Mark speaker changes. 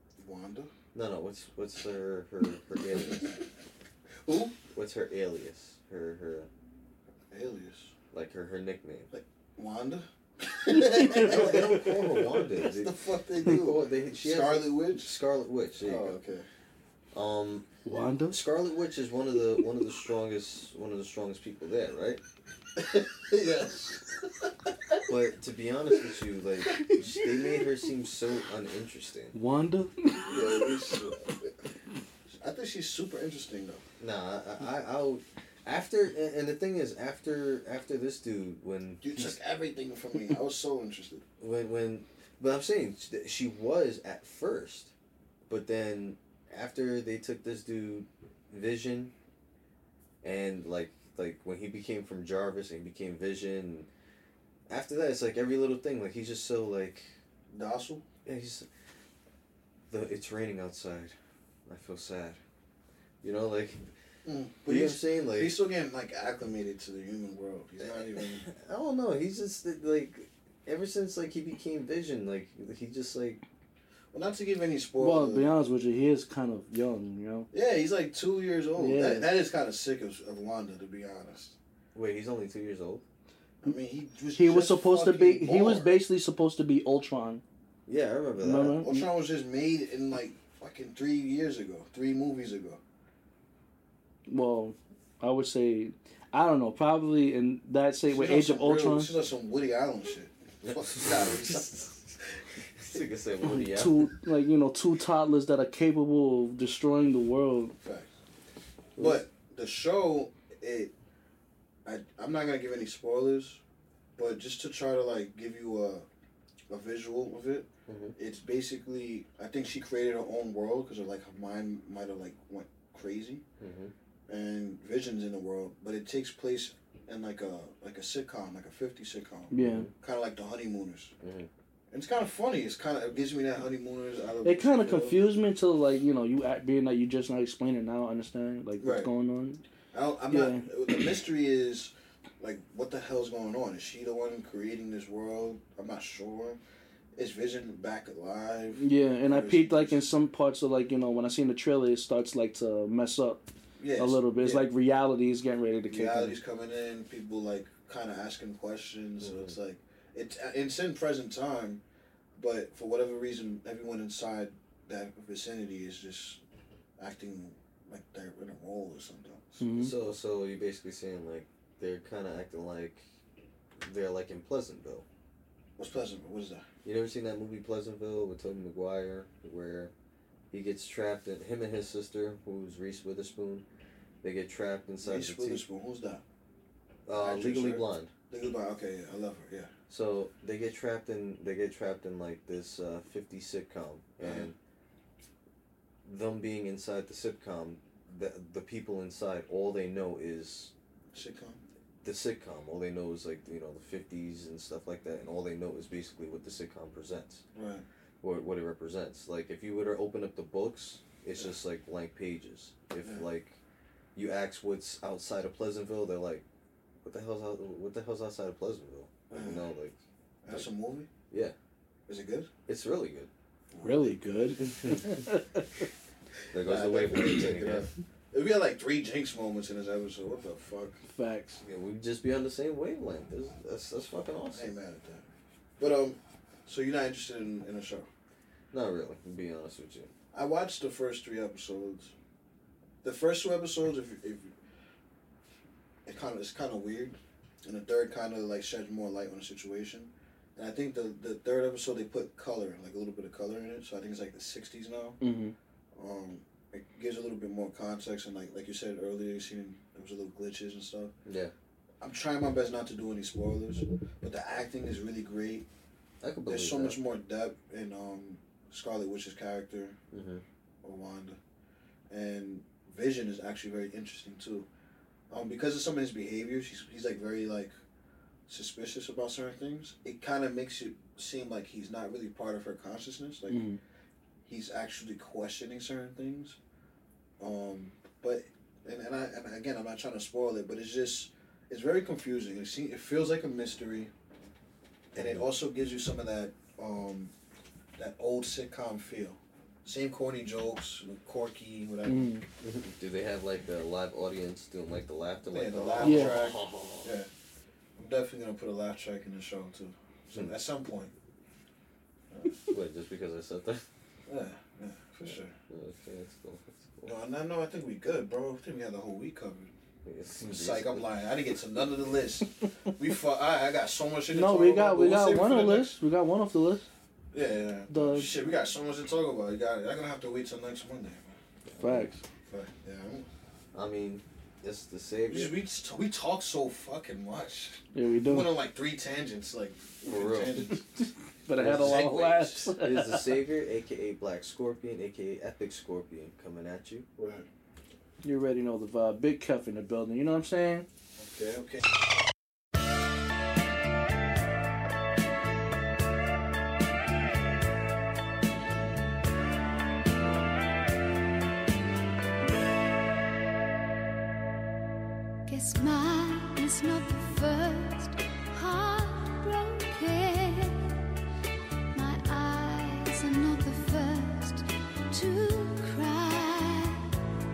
Speaker 1: Wanda.
Speaker 2: No no what's what's her her, her alias?
Speaker 1: Who?
Speaker 2: What's her alias? Her her
Speaker 1: Alias.
Speaker 2: like her her nickname.
Speaker 1: Wanda.
Speaker 2: No, they don't call her Wanda.
Speaker 1: That's
Speaker 2: They,
Speaker 1: the fuck they
Speaker 2: they call-
Speaker 1: do.
Speaker 2: Oh, they- she has-
Speaker 1: Scarlet Witch.
Speaker 2: Scarlet Witch.
Speaker 1: Oh,
Speaker 2: There you
Speaker 1: okay.
Speaker 2: go. Um,
Speaker 3: Wanda?
Speaker 2: Scarlet Witch is one of the one of the strongest one of the strongest people there, right?
Speaker 1: yes.
Speaker 2: But to be honest with you, like they made her seem so uninteresting.
Speaker 3: Wanda?
Speaker 1: Yeah, it is. I think she's super interesting though.
Speaker 2: Nah, I, I I'll after and, and the thing is after after this dude when
Speaker 1: You
Speaker 2: he's-
Speaker 1: took everything from me. I was so interested.
Speaker 2: when when but I'm saying sh- that she was at first, but then after they took this dude Vision, and like like when he became from Jarvis and he became Vision, after that it's like every little thing like he's just so like
Speaker 1: Docile.
Speaker 2: yeah, he's the it's raining outside, I feel sad, you know like
Speaker 1: Mm.
Speaker 2: you
Speaker 1: But
Speaker 2: know what I'm
Speaker 1: he's,
Speaker 2: saying like
Speaker 1: he's still getting like acclimated to the human world. He's not even.
Speaker 2: I don't know. He's just like, ever since like he became Vision, like he just like
Speaker 1: Well, not to give any
Speaker 3: Well, to
Speaker 1: spoilers.
Speaker 3: be honest with you, he is kind of young, you know?
Speaker 1: yeah, he's like two years old.
Speaker 3: Yeah.
Speaker 1: That, that is kind of sick of, of Wanda, to be honest.
Speaker 2: wait. He's only two years old.
Speaker 1: I mean, he was.
Speaker 3: He
Speaker 1: just
Speaker 3: was supposed to be,
Speaker 1: fucking
Speaker 3: he was
Speaker 1: born.
Speaker 3: basically supposed to be Ultron.
Speaker 2: Yeah, I remember that.
Speaker 3: Remember?
Speaker 1: Ultron was just made in like fucking three years ago, three movies ago.
Speaker 3: Well, I would say, I don't know, probably in that, say, with
Speaker 1: She's on
Speaker 3: Age
Speaker 1: some
Speaker 3: of
Speaker 1: real-
Speaker 3: Ultron.
Speaker 1: She's on some Woody Allen shit. Fuck you gotta be-
Speaker 2: This nigga said Woody Allen.
Speaker 3: Two, like, you know, two toddlers that are capable of destroying the world.
Speaker 1: Facts. But the show, it, I, I'm not gonna give any spoilers, but just to try to like give you a, a visual of it,
Speaker 2: Mhm.
Speaker 1: it's basically I think she created her own world because like her mind might have like went crazy,
Speaker 2: Mhm.
Speaker 1: and visions in the world, but it takes place in like a like a sitcom, like a 50 sitcom,
Speaker 3: Yeah.
Speaker 1: kind of like the honeymooners.
Speaker 2: Mhm.
Speaker 1: And it's kind of funny. It's kind of it gives me that honeymooners. I love
Speaker 3: It kind of
Speaker 1: Chicago.
Speaker 3: confused me until like you know you act, being that you just now explain it now I understand like what's
Speaker 1: Right.
Speaker 3: going on.
Speaker 1: I don't, I'm
Speaker 3: Yeah.
Speaker 1: not. The mystery is, like, what the hell's going on? Is she the one creating this world? I'm not sure. Is Vision back alive?
Speaker 3: Yeah, and I
Speaker 1: Whereas-
Speaker 3: peeked like in some parts of like you know when I seen the trailer it starts like to mess up
Speaker 1: Yeah,
Speaker 3: a
Speaker 1: it's-
Speaker 3: little bit. It's
Speaker 1: yeah.
Speaker 3: like reality is getting ready to kick in.
Speaker 1: reality's coming in. People like kind of asking questions. So
Speaker 2: Mhm.
Speaker 1: it's like it's it's in present time, but for whatever reason, everyone inside that vicinity is just acting like they're in a role or something.
Speaker 3: Mhm.
Speaker 2: So so you're basically saying like they're kind of acting like they're like in Pleasantville.
Speaker 1: What's pleasant? What is that?
Speaker 2: You never seen that movie Pleasantville with Tobey Maguire where he gets trapped in him and his sister who's Reese Witherspoon. They get trapped inside
Speaker 1: Reese
Speaker 2: the team.
Speaker 1: Witherspoon. Who's that?
Speaker 2: Uh,
Speaker 1: Actress,
Speaker 2: legally
Speaker 1: right?
Speaker 2: Blonde.
Speaker 1: Think about okay. Yeah, I love her. Yeah.
Speaker 2: So they get trapped in they get trapped in like this uh, fifty sitcom and them being inside the sitcom, the the people inside all they know is
Speaker 1: Sitcom.
Speaker 2: the sitcom. All they know is like you know the fifties and stuff like that, and all they know is basically what the sitcom presents,
Speaker 1: Right.
Speaker 2: or what it represents. Like if you were to open up the books, it's just like blank pages. If
Speaker 1: Yeah.
Speaker 2: like you ask what's outside of Pleasantville, they're like, what the hell's out? What the hell's outside of Pleasantville? Like, you
Speaker 1: Yeah.
Speaker 2: know, like
Speaker 1: That's a movie.
Speaker 2: Yeah.
Speaker 1: Is it good?
Speaker 2: it's really good.
Speaker 3: Really good.
Speaker 2: There goes
Speaker 1: Nah,
Speaker 2: the wave.
Speaker 1: definitely
Speaker 2: Yeah.
Speaker 1: check it out. If we had like three Jinx moments in this episode, what the fuck?
Speaker 3: Facts.
Speaker 2: Yeah, we'd just be on the same wavelength. That's that's, that's fucking
Speaker 1: I ain't
Speaker 2: awesome.
Speaker 1: mad at that. But um, so you're not interested in, in a show?
Speaker 2: Not really. To be honest with you.
Speaker 1: I watched the first three episodes. The first two episodes, if if it kind of it's kind of weird, and the third kind of like sheds more light on the situation. And I think the the third episode they put color, like a little bit of color in it. So I think it's like the sixties now.
Speaker 3: Mm-hmm.
Speaker 1: Um, it gives a little bit more context and like like you said earlier, you seen there was a little glitches and stuff.
Speaker 2: Yeah,
Speaker 1: I'm trying my best not to do any spoilers, but the acting is really great.
Speaker 2: I could believe
Speaker 1: There's so
Speaker 2: that.
Speaker 1: much more depth in um, Scarlet Witch's character
Speaker 2: hmm
Speaker 1: or Wanda. And Vision is actually very interesting too. Um, because of some of his behaviors, he's, he's like very like suspicious about certain things. It kind of makes it seem like he's not really part of her consciousness. Like
Speaker 3: Mhm.
Speaker 1: he's actually questioning certain things. Um, but and, and I and again I'm not trying to spoil it, but it's just it's very confusing. It seems, it feels like a mystery, and it also gives you some of that um, that old sitcom feel. Same corny jokes, quirky, whatever.
Speaker 3: Mm.
Speaker 2: Mm-hmm. Do they have like the live audience doing like the laughter?
Speaker 1: Yeah,
Speaker 2: like, oh,
Speaker 1: the laugh
Speaker 3: Yeah.
Speaker 1: track. Yeah, I'm definitely gonna put a laugh track in the show too. So
Speaker 2: Hmm.
Speaker 1: at some point,
Speaker 2: Wait, just because I said that?
Speaker 1: yeah, yeah, for sure.
Speaker 2: Okay, that's cool. That's cool.
Speaker 1: No, no, no, I think we good, bro. I think we had the whole week covered.
Speaker 2: Yeah, it's-
Speaker 1: Psych, I'm lying. I didn't get to none of the list. We fu I, I got so much shit. To
Speaker 3: No,
Speaker 1: talk
Speaker 3: we
Speaker 1: about,
Speaker 3: got
Speaker 1: but
Speaker 3: we
Speaker 1: we'll
Speaker 3: got
Speaker 1: save it
Speaker 3: one
Speaker 1: for
Speaker 3: off
Speaker 1: the
Speaker 3: the list. We got one off the list.
Speaker 1: next- Yeah, yeah, yeah.
Speaker 3: The-
Speaker 1: shit, we got so much to talk about. You got, y'all gonna have to wait till next Monday. Man.
Speaker 3: Facts.
Speaker 1: But yeah, I'm-
Speaker 2: I mean, it's the
Speaker 1: we just,
Speaker 2: savior.
Speaker 1: we just, we talk so fucking much.
Speaker 3: Yeah,
Speaker 1: We
Speaker 3: we
Speaker 1: went
Speaker 3: do.
Speaker 1: on like three tangents, like
Speaker 2: For real.
Speaker 1: tangents.
Speaker 3: But I had a lot of
Speaker 1: Segways.
Speaker 3: laughs.
Speaker 2: It is the savior, aka Black Scorpion, aka Epic Scorpion, coming at you.
Speaker 1: Right.
Speaker 3: You already know the vibe. Big Cuff in the building. You know what I'm saying?
Speaker 1: Okay, okay.
Speaker 4: Guess mine is not the first heartbroken. My eyes are not the first to cry.